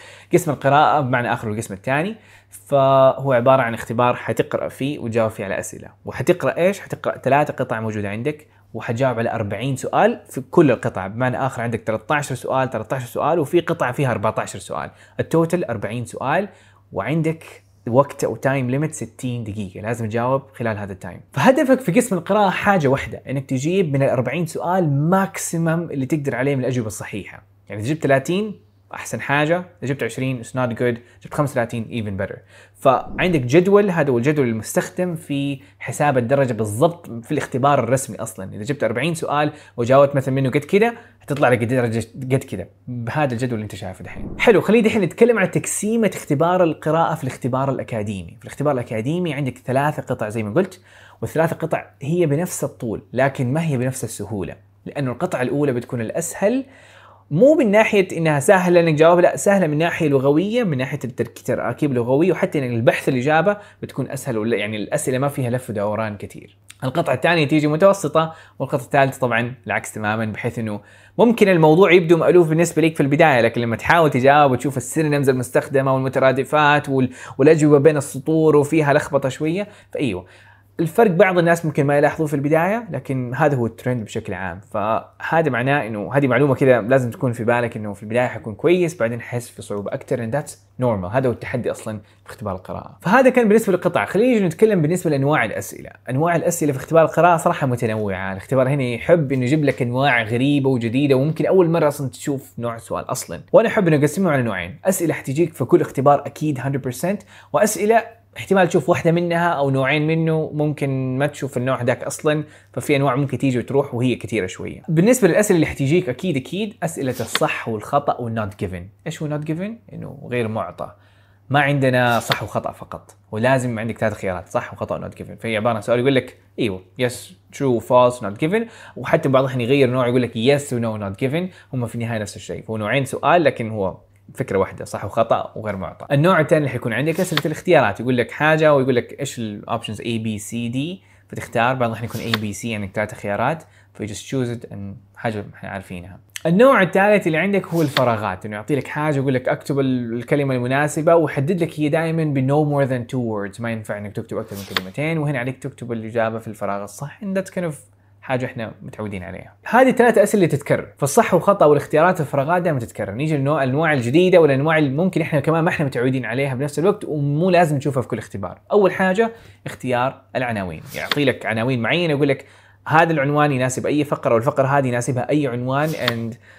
قسم القراءة بمعنى آخر القسم الثاني فهو عبارة عن اختبار حتقرأ فيه وتجاوب فيه على أسئلة، وحتقرأ إيش؟ حتقرأ ثلاثة قطع موجودة عندك وحتجاوب على 40 سؤال في كل القطع بمعنى آخر عندك 13 سؤال 13 سؤال وفي قطعه فيها 14 سؤال التوتل 40 سؤال وعندك وقت أو تايم ليميت 60 دقيقة لازم تجاوب خلال هذا التايم فهدفك في قسم القراءة حاجة واحدة إنك تجيب من ال 40 سؤال ماكسيمم اللي تقدر عليه من الأجوبة الصحيحة. يعني إذا جبت 30 أحسن حاجة إذا جبت 20 اتس نوت جود جبت 35 ايفن بيتر فعندك جدول هذا هو الجدول المستخدم في حساب الدرجة بالضبط في الاختبار الرسمي أصلا. إذا جبت 40 سؤال وجاوبت مثلا منه قد كده حتطلع لك درجة قد كده بهذا الجدول اللي انت شايفه دحين. حلو خلينا دحين نتكلم عن تقسيمة اختبار القراءة في الاختبار الأكاديمي. في الاختبار الأكاديمي عندك ثلاثة قطع زي ما قلت والثلاثة قطع هي بنفس الطول لكن ما هي بنفس السهولة؟ لأنه القطعة الأولى بتكون الأسهل مو من ناحية إنها سهلة إنك تجاوب لا سهلة من ناحية لغوية من ناحية التركيب اللغوي وحتى إن البحث الاجابه بتكون أسهل ولا يعني الأسئلة ما فيها لف ودوران كثير. القطعة الثانية تيجي متوسطة والقطعة الثالثة طبعا العكس تماما بحيث إنه ممكن الموضوع يبدو مألوف بالنسبة لك في البداية لكن لما تحاول تجاوب وتشوف السينونيمز المستخدمة والمترادفات والأجوبة بين السطور وفيها لخبطة شوية فأيوه الفرق بعض الناس ممكن ما يلاحظوه في البداية لكن هذا هو الترند بشكل عام. فهذا معناه إنه هذه معلومة كذا لازم تكون في بالك إنه في البداية حيكون كويس بعدين حيحس في صعوبه أكثر ان ذاتس نورمال هذا هو التحدي أصلا في اختبار القراءة. فهذا كان بالنسبة للقطع خلينا نتكلم بالنسبة لأنواع الأسئلة. أنواع الأسئلة في اختبار القراءة صراحة متنوعة. الاختبار هنا يحب إنه يجيب لك أنواع غريبة وجديدة وممكن أول مرة أصلا تشوف نوع سؤال أصلا. وأنا أحب إنه أقسمه على نوعين. أسئلة حتجيك في كل اختبار أكيد 100% وأسئلة احتمال تشوف واحدة منها أو نوعين منه ممكن ما تشوف النوع ذاك أصلا ففي أنواع ممكن تيجي وتروح وهي كثيرة شوية. بالنسبة للأسئلة اللي حتيجيك أكيد أكيد أسئلة الصح والخطأ والنوت جيفن إيش هو نوت جيفن؟ إنه غير معطى. ما عندنا صح وخطأ فقط ولازم عندك ثلاث خيارات صح وخطأ ونوت جيفن فهي عبارة عن سؤال يقول لك إيوه يس ترو فالس نوت جيفن وحتى بعض الأحيان يغير نوع يقول لك يس ونو نوت جيفن هم في النهاية نفس الشيء. هو نوعين سؤال لكن هو فكرة واحدة صح؟ وخطأ وغير معطى. النوع الثاني اللي حيكون عندك اسئله الاختيارات. يقول لك حاجة ويقول لك إيش الاوبشنز اي بي سي دي فتختار بعض الأحيان يكون اي بي سي يعني ثلاث خيارات. فيجست تشوز حاجة إحنا عارفينها. النوع الثالث اللي عندك هو الفراغات. إنه يعطي لك حاجة يقول لك اكتب الكلمة المناسبة ويحدد لك هي دائما بنو مور ذان تو ووردز ما ينفع إنك تكتب أكثر من كلمتين. وهنا عليك تكتب الإجابة في الفراغ الصح. And that's kind of حاجة إحنا متعودين عليها. هذه ثلاث أسئلة اللي تتكرر، فالصح والخطأ والاختيارات والفراغات دائما تتكرر، نيجي للنوع الأنواع الجديدة والانواع اللي ممكن إحنا كمان ما إحنا متعودين عليها بنفس الوقت ومو لازم نشوفها في كل اختبار. أول حاجة اختيار العناوين، يعطي لك عناوين معينة يقول لك هذا العنوان يناسب أي فقرة والفقرة هذه يناسبها أي عنوان آم،